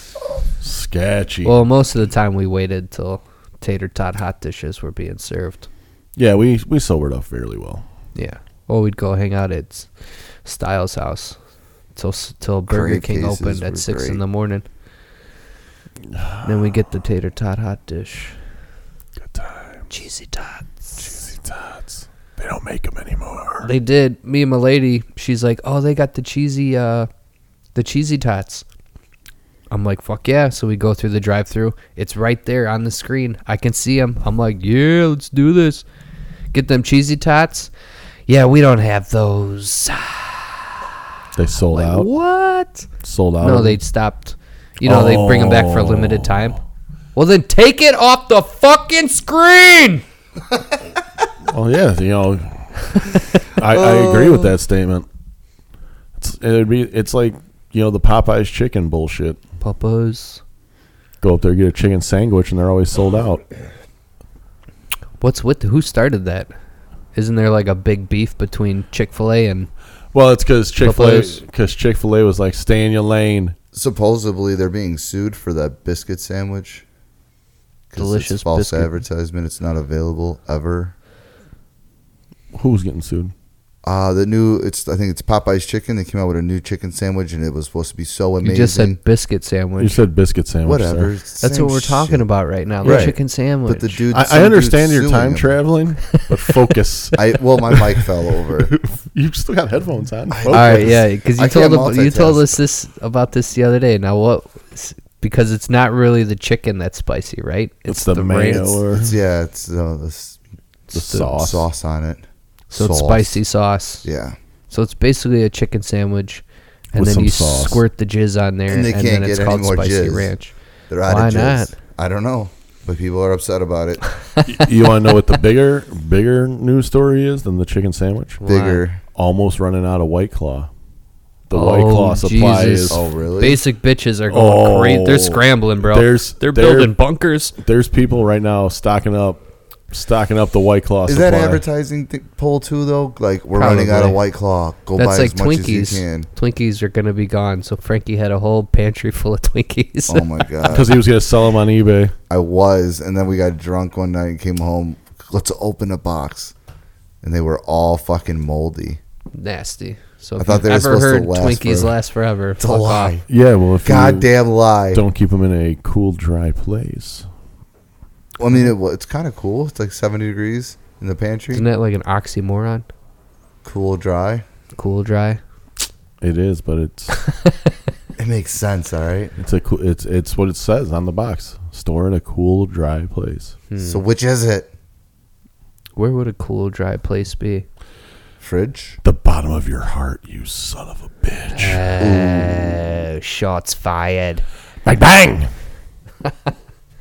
Sketchy. Well, most of the time we waited till tater tot hot dishes were being served. yeah, we we sobered up fairly well. Yeah. Or we'd go hang out at Styles' house till s- till Burger Crave King cases opened were at six great. in the morning. then we get the tater tot hot dish, Good time. cheesy tots. Cheesy tots. They don't make them anymore. They did. Me and my lady, she's like, "Oh, they got the cheesy, uh, the cheesy tots." I'm like, "Fuck yeah!" So we go through the drive-through. It's right there on the screen. I can see them. I'm like, "Yeah, let's do this. Get them cheesy tots." Yeah, we don't have those. They sold Like, out. what? Sold out. No, they stopped. You know, they bring them back for a limited Oh. time. Well, then take it off the fucking screen. Oh yeah, you know, I, I agree with that statement. It's, it'd be it's like you know the Popeyes chicken bullshit. Papa's. Go up there, get a chicken sandwich, and they're always sold out. What's with who started that? Isn't there like a big beef between Chick Fil A and Well, it's because Chick Fil A Popeyes. because Chick Fil A was like stay in your lane. Supposedly, they're being sued for that biscuit sandwich. 'Cause Delicious it's false biscuit. advertisement. It's not available ever. Who's getting sued? Uh, the new it's I think it's Popeye's chicken. They came out with a new chicken sandwich, and it was supposed to be so amazing. you just said biscuit You sandwich? said biscuit sandwich. Whatever. sir. it's the That's same what we're talking shit. about right now. The Right. chicken sandwich. But the dude, I, some I dude's understand your suing time him. traveling, but focus. I well, my mic fell over. you still got headphones on. All right, yeah, Focus. because I you told can't ab- you told multitask. us this about this the other day. Now what? s- Because it's not really the chicken that's spicy, right? It's, the, ranch- mayo or It's, yeah, it's uh, the, s- the sauce. sauce on it. So it's Sauce. spicy sauce. Yeah, So it's basically a chicken sandwich, and With then some you sauce. squirt the jizz on there, And and, they then can't it's get any called more spicy jizz. ranch. they're out Why of jizz. not? I don't know, but people are upset about it. you want to know what the bigger bigger news story is than the chicken sandwich? Why? Bigger. Almost running out of White Claw. The White Oh, Claw supply Jesus. is Oh, really? Basic bitches are going Oh. crazy. They're scrambling, bro. There's- they're there- building bunkers. there's people right now stocking up, stocking up the White Claw Is supply. that advertising th- poll too though? Like we're running out Probably. of White Claw. Go That's buy like as much as Twinkies. you can. Twinkies are gonna be gone. So Frankie had a whole pantry full of Twinkies. Oh my god! Because he was gonna sell them on eBay. I was, and then we got drunk one night and came home. Let's open a box, and they were all fucking moldy. Nasty. So I if thought you've they were ever supposed to heard last Twinkies forever. last forever, It's a fuck off. lie. Yeah, well, if you Goddamn lie. don't keep them in a cool, dry place. I mean, it, wa- it's kind of cool. It's like seventy degrees in the pantry. Isn't that like an oxymoron? Cool, dry. Cool dry. It is, but it's It makes sense. All right. it's a cool, it's it's what it says on the box. Store in a cool, dry place. So which is it? Where would a cool dry place be? Fridge. The bottom of your heart, you son of a bitch. Uh, Oh, shots fired. Bang bang.